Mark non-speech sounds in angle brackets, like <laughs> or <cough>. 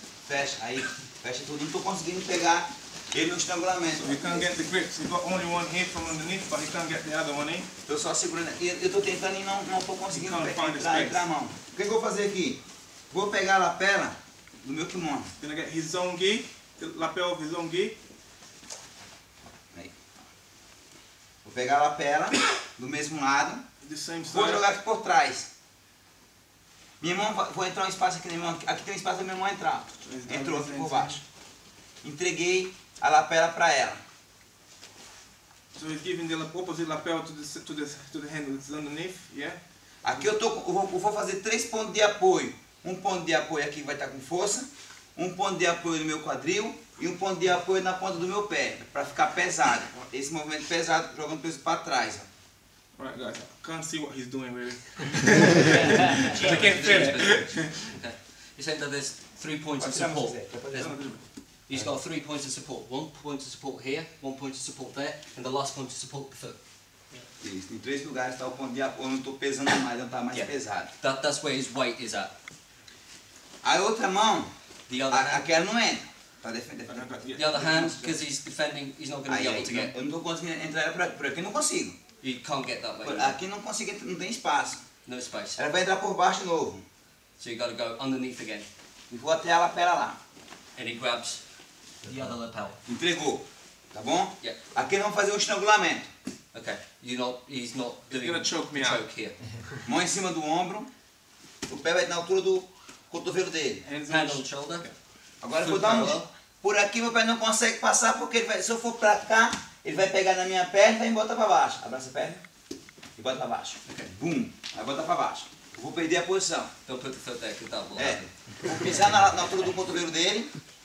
Fecha, aí fecha tudo. Não tô conseguindo pegar ele no estrangulamento. So he can't get the grips. He got only one here from underneath, but he can't get the other one in. Tô só segurando. Eu tô tentando e não, não tô conseguindo Não, entrar, entrar a mão. O que, que eu vou fazer aqui? Vou pegar a lapela do meu kimono. Gonna get his own gi, the lapel of his own gi. Aí. Vou pegar a lapela do mesmo lado. Vou jogar aqui por trás. Minha mão, vou entrar um espaço aqui na minha mão. Aqui tem um espaço da minha mão entrar. Entrou aqui por baixo. Entreguei a lapela para ela. So he's giving the lap- opposite lapel to the to the to the hand that's underneath. Yeah. Aqui eu, tô, eu, vou, eu vou fazer três pontos de apoio. Um ponto de apoio aqui vai estar com força. Um ponto de apoio no meu quadril. E um ponto de apoio na ponta do meu pé. Para ficar pesado. Esse movimento pesado, jogando peso para trás. ó. Right, guys. I can't see what he's doing really. I can't. Okay. You're saying that there's three points of support. He's got three points of support. One point of support here, one point of support there, and the last point to support the foot. Isso, em três lugares está o ponto de apoio. Eu não estou pesando mais, não está mais Yeah. pesado. That, that's where his weight is at. A outra mão, The other a, hand, aquela não entra. Tá defendendo. Yeah. the other hand, because he's defending, he's not going to be able to get. eu não estou conseguindo entrar por aqui. Não consigo. You can't get that way. Por aqui não entrar, não tem espaço. No space. Ela vai entrar por baixo de novo. So you got to go underneath again. E vou até a lapela lá. And he grabs the other lapel. Entregou. Tá bom? Yeah. Aqui nós vamos fazer um estrangulamento. Okay. You're not. He's not He's doing gonna choke me the out. choke here. <laughs> Mão em cima do ombro. O pé vai na altura do cotovelo dele. Hands Hand on shoulder. Agora eu vou dar um. Por aqui meu pé não consegue passar porque ele vai, se eu for pra cá, ele vai pegar na minha perna e vai botar pra baixo. Abraça a perna e bota pra baixo. Bum. Vai botar pra baixo. Eu vou perder a posição. Don't put the foot there because that will É. Vou pisar na, na altura do cotovelo dele,